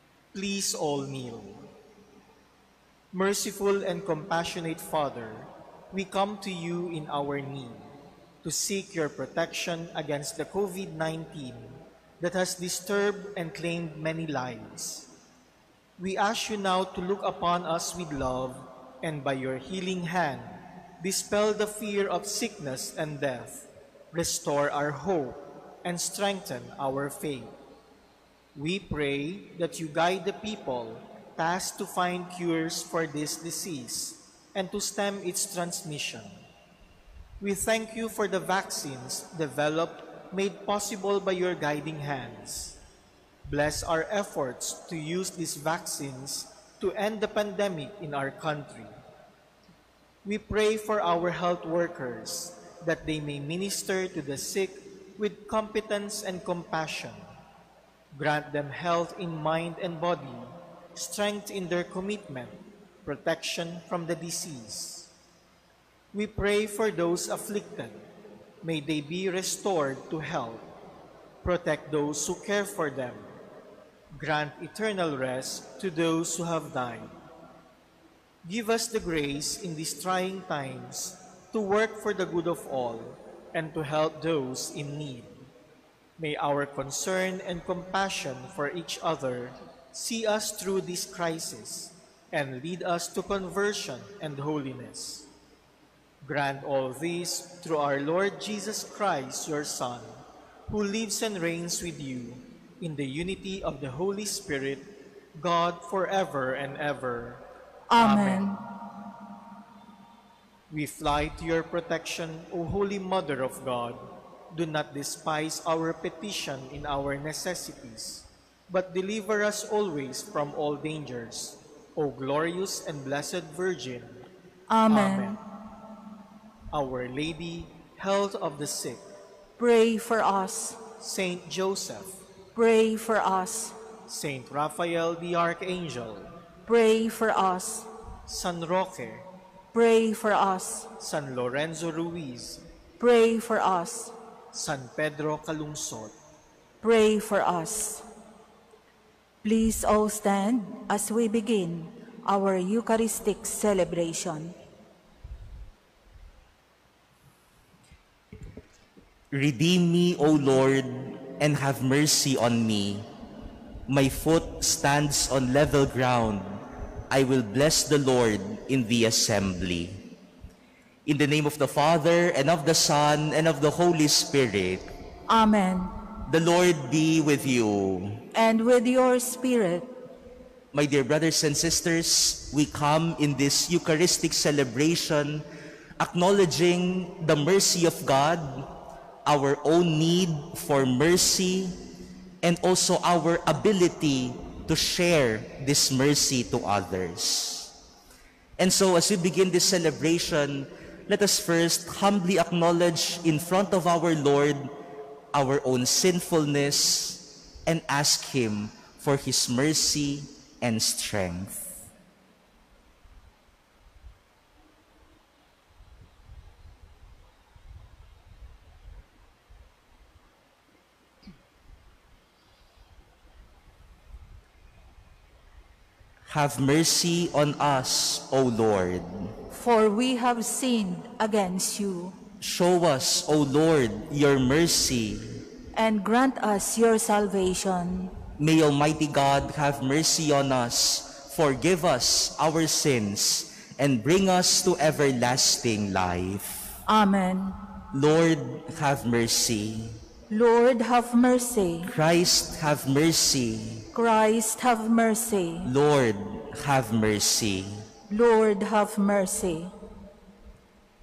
Please all kneel. Merciful and compassionate Father, we come to you in our need to seek your protection against the COVID-19 that has disturbed and claimed many lives. We ask you now to look upon us with love and by your healing hand, dispel the fear of sickness and death, restore our hope, and strengthen our faith. We pray that you guide the people tasked to find cures for this disease and to stem its transmission. We thank you for the vaccines developed, made possible by your guiding hands. Bless our efforts to use these vaccines to end the pandemic in our country. We pray for our health workers that they may minister to the sick with competence and compassion. Grant them health in mind and body, strength in their commitment, protection from the disease. We pray for those afflicted. May they be restored to health. Protect those who care for them. Grant eternal rest to those who have died. Give us the grace in these trying times to work for the good of all and to help those in need. May our concern and compassion for each other see us through this crisis and lead us to conversion and holiness. Grant all this through our Lord Jesus Christ, your Son, who lives and reigns with you in the unity of the Holy Spirit, God forever and ever. Amen. We fly to your protection, O Holy Mother of God. Do not despise our petition in our necessities, but deliver us always from all dangers. O glorious and blessed Virgin. Amen. Our Lady, health of the sick. Pray for us. Saint Joseph. Pray for us. Saint Raphael the Archangel. Pray for us. San Roque. Pray for us. San Lorenzo Ruiz. Pray for us. San Pedro Calungsod. Pray for us. Please all stand as we begin our Eucharistic celebration. Redeem me, O Lord, and have mercy on me. My foot stands on level ground. I will bless the Lord in the assembly. In the name of the Father, and of the Son, and of the Holy Spirit, Amen. the Lord be with you. And with your spirit, My dear brothers and sisters, we come in this Eucharistic celebration acknowledging the mercy of God, our own need for mercy, and also our ability to share this mercy to others. And so as we begin this celebration, let us first humbly acknowledge in front of our Lord our own sinfulness and ask Him for His mercy and strength. Have mercy on us, O Lord. for we have sinned against you, Show us, O Lord, your mercy. and grant us your salvation. May Almighty God have mercy on us, forgive us our sins, and bring us to everlasting life. Amen. Lord, have mercy. Lord, have mercy. Christ, have mercy. Christ, have mercy. Lord, have mercy. Lord, have mercy.